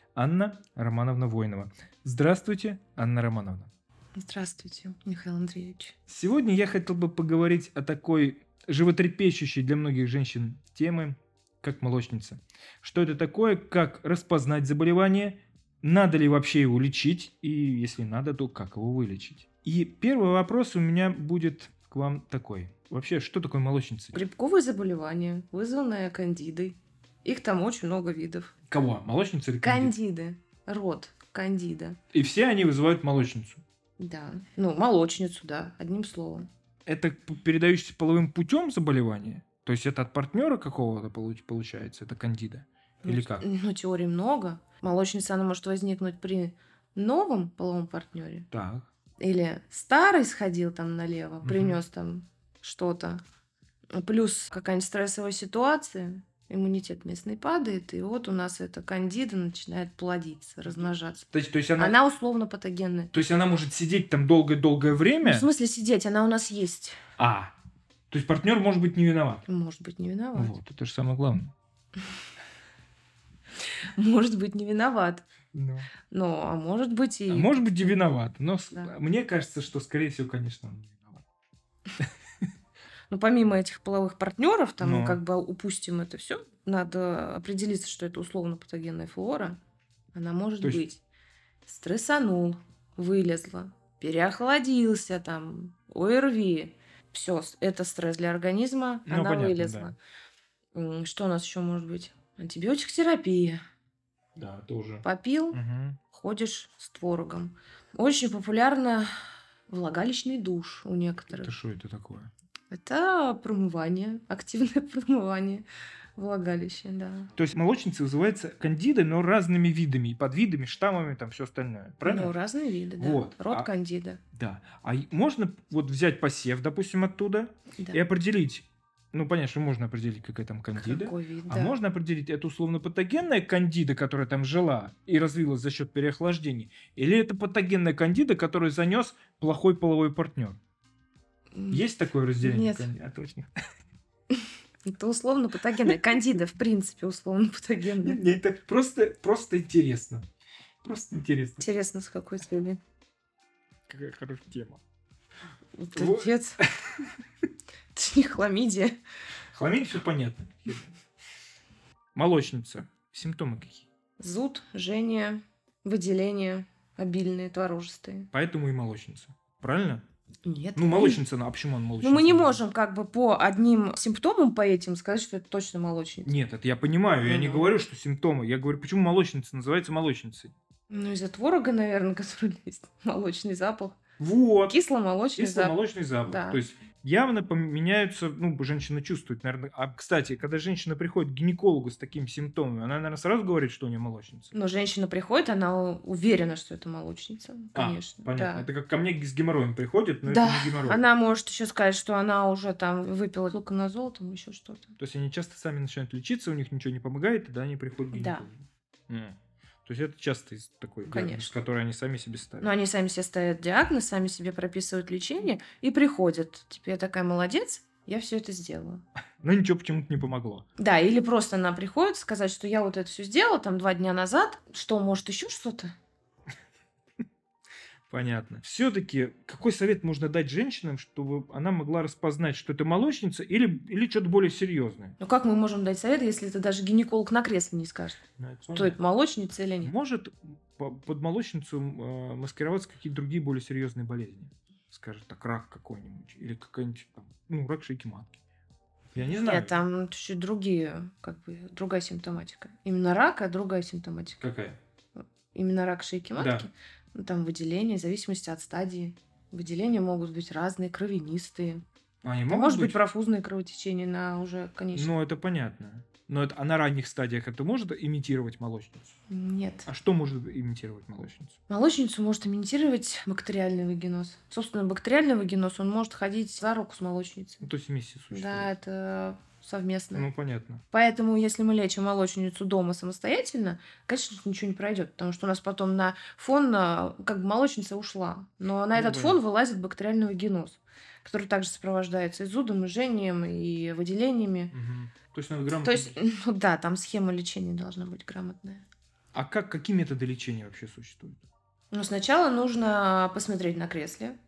Анна Романовна Войнова. Здравствуйте, Анна Романовна. Здравствуйте, Михаил Андреевич. Сегодня я хотел бы поговорить о такой животрепещущей для многих женщин темы, как молочница. Что это такое, как распознать заболевание, надо ли вообще его лечить, и если надо, то как его вылечить. И первый вопрос у меня будет к вам такой. Вообще, что такое молочница? Грибковое заболевание, вызванное кандидой. Их там очень много видов. Кого? Молочница или кандид? Кандиды. Род. Кандида. И все они вызывают молочницу. Да. Ну, молочницу, да, одним словом. Это п- передающееся половым путем заболевание? То есть это от партнера какого-то получ- получается? Это кандида? Или Ну, как? Ну, теорий много. Молочница, она может возникнуть при новом половом партнере. Так. Или старый сходил там налево, Мгм. принес там что-то. Плюс какая-нибудь стрессовая ситуация, иммунитет местный падает, и вот у нас эта кандида начинает плодиться, размножаться. То есть, то есть она, Она условно патогенная. То есть она может сидеть там долгое-долгое Ну, время? в смысле сидеть, она у нас есть. А. То есть партнер может быть не виноват. Может быть, не виноват. Вот, это же самое главное. Может быть, не виноват. Но, а может быть и... А может быть и виноват, но с- Да. мне кажется, что скорее всего, конечно, он не виноват. Ну, помимо этих половых партнеров, там Ну. мы как бы упустим это все. Надо определиться, что это условно-патогенная флора. Она может То есть- быть. Стрессанул, вылезла, переохладился там, ОРВИ. Все, это стресс для организма, Ну, она понятно, вылезла. М, Что у нас еще может быть? Антибиотикотерапия. Да, тоже. Попил, Мгм. ходишь с творогом. Очень популярно влагалищный душ у Это некоторых. что это такое? Это промывание, активное промывание влагалища, да. То есть молочница вызывается кандидой, но разными видами, и подвидами, штаммами, там все остальное. Правильно? Ну, разные виды, да. Вот. Род А- кандида. Да. А и- можно вот взять посев, допустим, оттуда Да. и определить. Ну, понятно, что можно определить, какая там кандида. Какой вид, А да. можно определить, это условно патогенная кандида, которая там жила и развилась за счет переохлаждения, или это патогенная кандида, которую занес плохой половой партнер? М, Есть такое разделение? Нет. канди- А, точно. Это условно патогенная. Кандида, в принципе, условно патогенная. Мне это просто, просто интересно. Просто интересно. Интересно, с какой целью. Какая хорошая тема. Вот Вот. отец. Это ж не хламидия. Хламиде все понятно. Молочница. Симптомы какие? Зуд, жжение, выделение обильные, творожистые. Поэтому и молочница. Правильно? Нет. Ну, молочница, она- а почему она молочница? Ну, мы не можем как бы по одним симптомам, по этим, сказать, что это точно молочница. Нет, это я понимаю. Я не Ну. говорю, что симптомы. Я говорю, почему молочница называется молочницей. Ну, из-за творога, наверное, который есть молочный запах. Вот. Кисломолочный запах. Кисломолочный запах. Да. То есть явно поменяются, ну, женщина чувствует, наверное. А, кстати, когда женщина приходит к гинекологу с таким симптомом, она, наверное, сразу говорит, что у нее молочница. Но женщина приходит, она у- уверена, что это молочница, А, конечно. понятно. да. Это как ко мне с геморроем приходит, но Да, это не геморрой. Она может еще сказать, что она уже там выпила луканозол, там еще что-то. То есть они часто сами начинают лечиться, у них ничего не помогает, тогда они приходят к Да. гинекологу. М. То есть это часто из такой Конечно. Ну, а диагноз, который они сами себе ставят. Но они сами себе ставят диагноз, сами себе прописывают лечение и приходят. Типа, я такая молодец, я все это сделала. Но ничего почему-то не помогло. Да, или просто она приходит сказать, что я вот это все сделала там два дня назад. Что, может, еще что-то? Понятно. Все-таки какой совет можно дать женщинам, чтобы она могла распознать, что это молочница или, или что-то более серьезное? Ну как мы можем дать совет, если это даже гинеколог на кресле не скажет, Ну, это что это молочница или нет? Может по- под молочницу э, маскироваться какие-то другие более серьезные болезни? Скажем так, рак какой-нибудь. Или какой-нибудь, там, ну, рак шейки матки. Я Ну, не знаю. Нет, там чуть-чуть другие, как бы, другая симптоматика. Именно рак, а другая симптоматика. Какая? Именно рак шейки Да. матки, ну, там выделение, в зависимости от стадии. Выделения могут быть разные, кровянистые. Они Там могут может быть профузное кровотечение на уже конечном. Ну, это понятно. Но это, а на ранних стадиях это может имитировать молочницу? Нет. А что может имитировать молочницу? Молочницу может имитировать бактериальный вагиноз. Собственно, бактериальный вагиноз, он может ходить за руку с молочницей. Ну, то есть вместе существует. Да, это совместно. Ну, понятно. Поэтому, если мы лечим молочницу дома самостоятельно, конечно, ничего не пройдет, потому что у нас потом на фон, а, как бы молочница ушла, но Ну на этот да. фон вылазит бактериальный геноз, который также сопровождается и зудом, и жжением, и выделениями. Мгм. То есть надо грамотно. То есть, ну да, там схема лечения должна быть грамотная. А как, какие методы лечения вообще существуют? Но сначала нужно посмотреть на кресле,